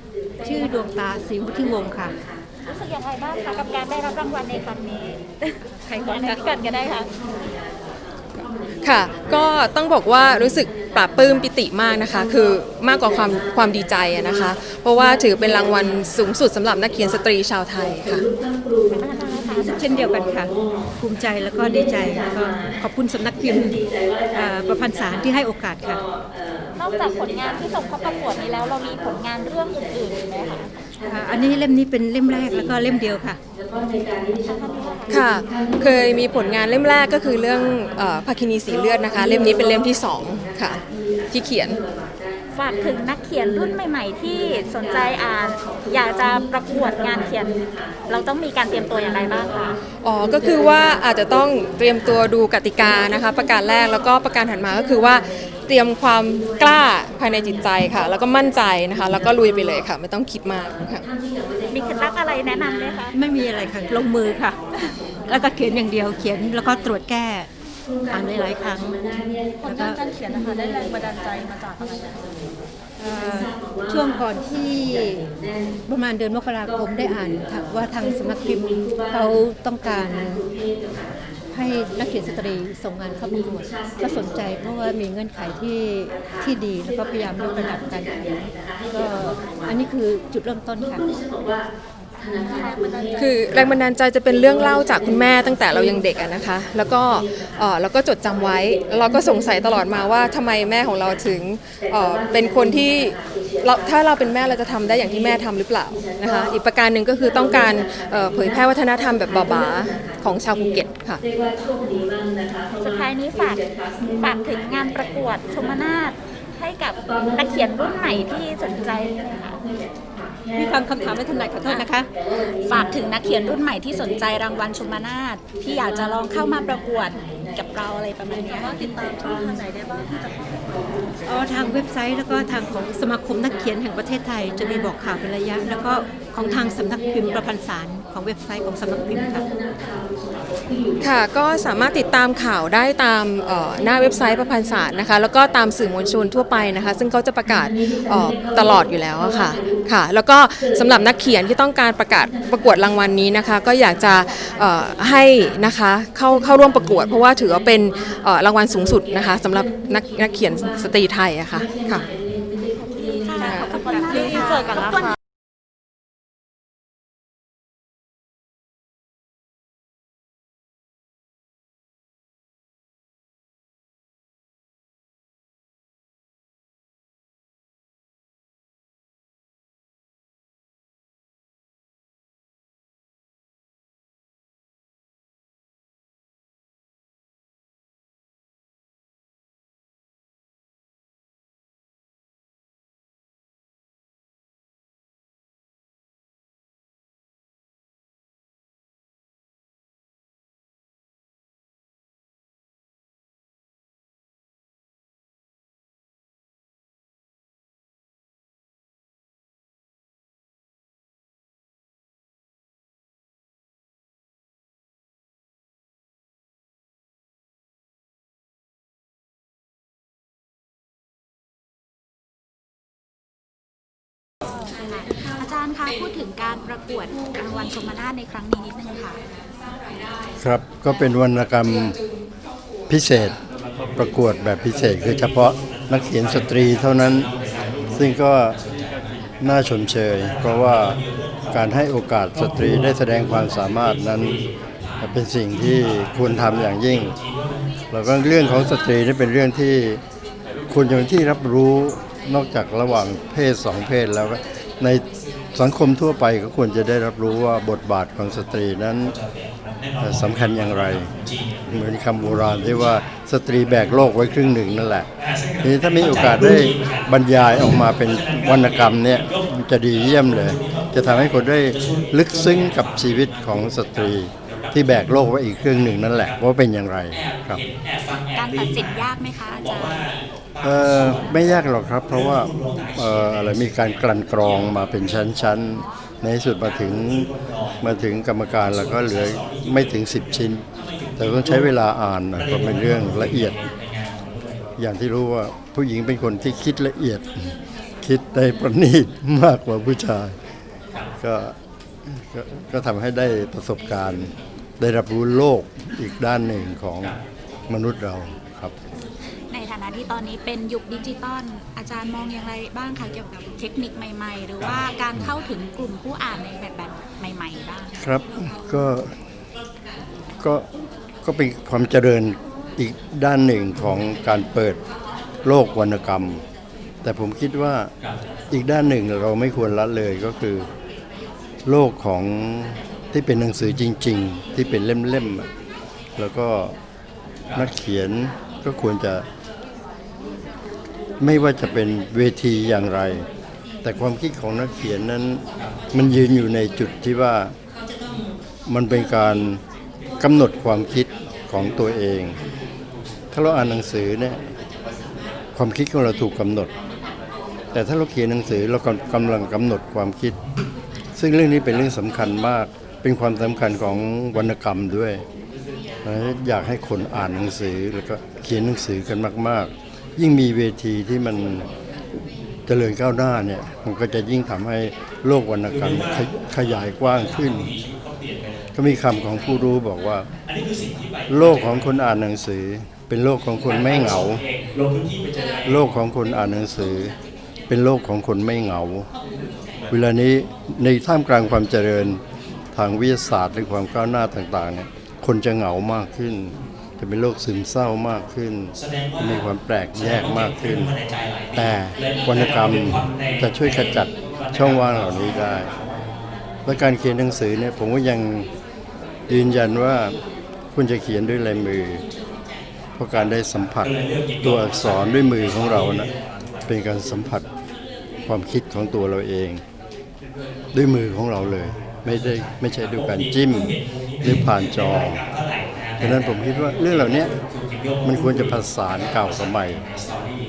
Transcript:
ชื่อดวงตาสิวุฒิวงศ์ค่ะ รู้สึกอย่างไรบ้างคะกับการได้รับรางวัลในครั้งนี้ใครก่อนอันไหนคะก่อนก็ได้ค่ะ ค่ะ ก็ต้องบอกว่ารู้สึกปลาบปลื้มปิติมากนะคะ คือมากกว่าความความดีใจอะนะคะ เพราะว่าถือเป็นรางวัลสูงสุดสำหรับนักเขียนสตรีชาวไทยค่ะรู้สึกเช่นเดียวกันค่ะ ภูมิใจแล้วก็ดีใจแล้วก็ขอบคุณสำนักพิมพ์เอ่อประพันธ์สารที่ให้โอกาสค่ะ นอกจากผลงานที่ส่งเข้าประกวดนี้แล้วเรามีผลงานเรื่องอื่นๆอีกไหมคะ อ่าอันนี้เล่มนี้เป็นเล่มแรกแล้วก็เล่มเดียวค่ะ ค่ะ เคยมีผลงานเล่มแรกก็คือเรื่องเอ่อภาคินีสีเลือดนะคะ เล่มนี้เป็นเล่มที่สองค่ะ ที่เขียน ฝากถึงนักเขียนรุ่นใหม่ ๆ ที่สนใจอ่าน อยากจะประกวดงานเขียน เราต้องมีการเตรียมตัวอย่างไรบ้างคะอ๋อ ก็คือว่าอาจจะต้องเตรียมตัวดูกติกานะคะ ประการแรกแล้วก็ประการถัดมาก็คือว่า เตรียมความกล้าภายในจิตใจค่ะ แล้วก็มั่นใจนะคะ แล้วก็ลุยไปเลยค่ะ ไม่ต้องคิดมากค่ะ มีเคล็ดลับอะไรแนะนำไหมคะไม่มีอะไรค่ะ ลงมือค่ะ แล้วก็เขียนอย่างเดียวเขียนแล้วก็ตรวจแก้อ่านหลายๆครั้งผลงานการเขียนนะคะได้แรงบันดาลใจมาจากอะไรคะเอ่อช่วงก่อนที่ประมาณเดือนมกราคมได้อ่านค่ะว่าทางสำนักพิมพ์เขาต้องการ ให้นักเขียนสตรีส่งงานเข้าประกวดก็สนใจเพราะว่ามีเงื่อนไขที่ที่ดี แล้วก็พยายามยกระดับการเขียนก็อันนี้คือจุดเริ่มต้นค่ะ คือแรงบันดาลใจจะเป็นเรื่องเล่าจากคุณแม่ตั้งแต่เรายังเด็กอะนะคะ แล้วก็เอ่อเราก็จดจำไว้แล้วเราก็สงสัยตลอดมาว่าทำไมแม่ของเราถึงเอ่อเป็นคนที่ เราถ้าเราเป็นแม่เราจะทำได้อย่างที่แม่ทำหรือเปล่านะคะอีกประการหนึ่งก็คือต้องการเผยแพร่วัฒนธรรมแบบบาๆของชาวภูเก็ตค่ะสุดท้ายนี้ฝากฝากถึงงานประกวดชมนาทให้กับนักเขียนรุ่นใหม่ที่สนใจนะคะ มีฟังคำถามไม่ถนัดขอโทษนะคะ ฝากถึงนักเขียนรุ่นใหม่ที่สนใจรางวัลชมนาทที่อยากจะลองเข้ามาประกวดกับเราอะไรประมาณเนี้ยว่าติดตามช่องทางไหนได้บ้างที่จะเข้าไปอ๋อทางเว็บไซต์แล้วก็ทางของสมาคมนักเขียนแห่งประเทศไทย จะมีบอกข่าวเป็นระยะ แล้วก็ของทางสำนักพิมพ์ประพันธ์สารของเว็บไซต์ของสำนักพิมพ์ค่ะ ค่ะก็สามารถติดตามข่าวได้ตามเอ่อหน้าเว็บไซต์ประพันธ์ศาสตร์นะคะแล้วก็ตามสื่อมวลชนทั่วไปนะคะ ซึ่งเขาจะประกาศเอ่อตลอดอยู่แล้วอะค่ะค่ะ แล้วก็สำหรับนักเขียนที่ต้องการประกาศประกวดรางวัลนี้นะคะ ก็อยากจะเอ่อให้นะคะเข้าเข้าร่วมประกวด เพราะว่าถือว่าเป็นเอ่อรางวัลสูงสุดนะคะสำหรับนักนักเขียนสตรีไทยอะค่ะค่ะขอบคุณมากเลยค่ะ อาจารย์คะพูดถึงการประกวดรางวัลชมนาในครั้งนี้นิดนึงค่ะ ครับก็เป็นวรรณกรรมพิเศษประกวดแบบพิเศษคือเฉพาะนักเขียนสตรีเท่านั้นซึ่งก็น่าชมเชย เพราะว่าการให้โอกาสสตรีได้แสดงความสามารถนั้น เป็นสิ่งที่ควรทำอย่างยิ่ง แล้วก็เรื่องของสตรีนี่เป็นเรื่องที่ควรจะเป็นที่รับรู้นอกจากระหว่างเพศสองเพศแล้วใน สังคมทั่วไปก็ควรจะได้รับรู้ว่าบทบาทของสตรีนั้นสำคัญอย่างไร เหมือนคำโบราณที่ว่าสตรีแบกโลกไว้ครึ่งหนึ่งนั่นแหละนี่ถ้ามีโอกาสได้บรรยายออกมาเป็นวรรณกรรมเนี่ยจะดีเยี่ยมเลย จะทำให้คนได้ลึกซึ้งกับชีวิตของสตรี ที่แบกโลกไว้อีกครึ่งหนึ่งนั่นแหละว่าเป็นอย่างไรครับ การตัดสินยากไหมคะอาจารย์เออไม่ยากหรอกครับ เพราะว่าเอ่ออะไรมีการกลั่นกรองมาเป็นชั้นๆ ในที่สุดมาถึงมาถึงกรรมการแล้วก็เหลือไม่ถึง 10 ชิ้น แต่ต้องใช้เวลาอ่านหน่อยเพราะเป็นเรื่องละเอียด อย่างที่รู้ว่าผู้หญิงเป็นคนที่คิดละเอียด คิดได้ประณีตมากกว่าผู้ชาย ก็ก็ก็ทำให้ได้ประสบการณ์ ได้รับรู้โลกอีกด้านหนึ่งของมนุษย์เราครับ ในฐานะที่ตอนนี้เป็นยุคดิจิตอลอาจารย์มองอย่างไรบ้างคะเกี่ยวกับเทคนิคใหม่ ๆ หรือว่าการเข้าถึงกลุ่มผู้อ่านในแบบแบบใหม่ ๆ บ้างครับก็ก็ก็เป็นความเจริญอีกด้านหนึ่งของการเปิดโลกวรรณกรรม แต่ผมคิดว่าอีกด้านหนึ่งเราไม่ควรละเลยก็คือ โลกของ ที่เป็นหนังสือจริง ๆ ที่เป็นเล่มๆแล้วก็นักเขียนก็ควรจะ ไม่ว่าจะเป็นเวทีอย่างไร แต่ความคิดของนักเขียนนั้น มันยืนอยู่ในจุดที่ว่ามันเป็นการกำหนดความคิดของตัวเอง ถ้าเราอ่านหนังสือเนี่ยความคิดของเราถูกกำหนด แต่ถ้าเราเขียนหนังสือเรากำลังกำหนดความคิด ซึ่งเรื่องนี้เป็นเรื่องสำคัญมาก เป็นความสำคัญของวรรณกรรมด้วย อยากให้คนอ่านหนังสือแล้วก็เขียนหนังสือกันมาก ๆ ยิ่งมีเวทีที่มันเจริญก้าวหน้าเนี่ยมันก็จะยิ่งทำให้โลกวรรณกรรมขยขยายกว้างขึ้น ก็มีคำของผู้รู้บอกว่า โลกของคนอ่านหนังสือ เป็นโลกของคนไม่เหงา โลกของคนอ่านหนังสือ เป็นโลกของคนไม่เหงา เวลานี้ในท่ามกลางความเจริญ ทางวิทยาศาสตร์หรือความก้าวหน้าต่างๆเนี่ยคนจะเหงามากขึ้น จะเป็นโรคซึมเศร้ามากขึ้น มีความแปลกแยกมากขึ้น แต่วรรณกรรมจะช่วยขจัดช่องว่างเหล่านี้ได้ และการเขียนหนังสือเนี่ยผมก็ยังยืนยันว่าคุณจะเขียนด้วยลายมือ เพราะการได้สัมผัสตัวอักษรด้วยมือของเรานะเป็นการสัมผัสความคิดของตัวเราเอง ด้วยมือของเราเลย ไม่ได้ไม่ใช่ด้วยการจิ้มหรือผ่านจอดังนั้นผมคิดว่าเรื่องเหล่านี้มันควรจะผสานเก่ากับใหม่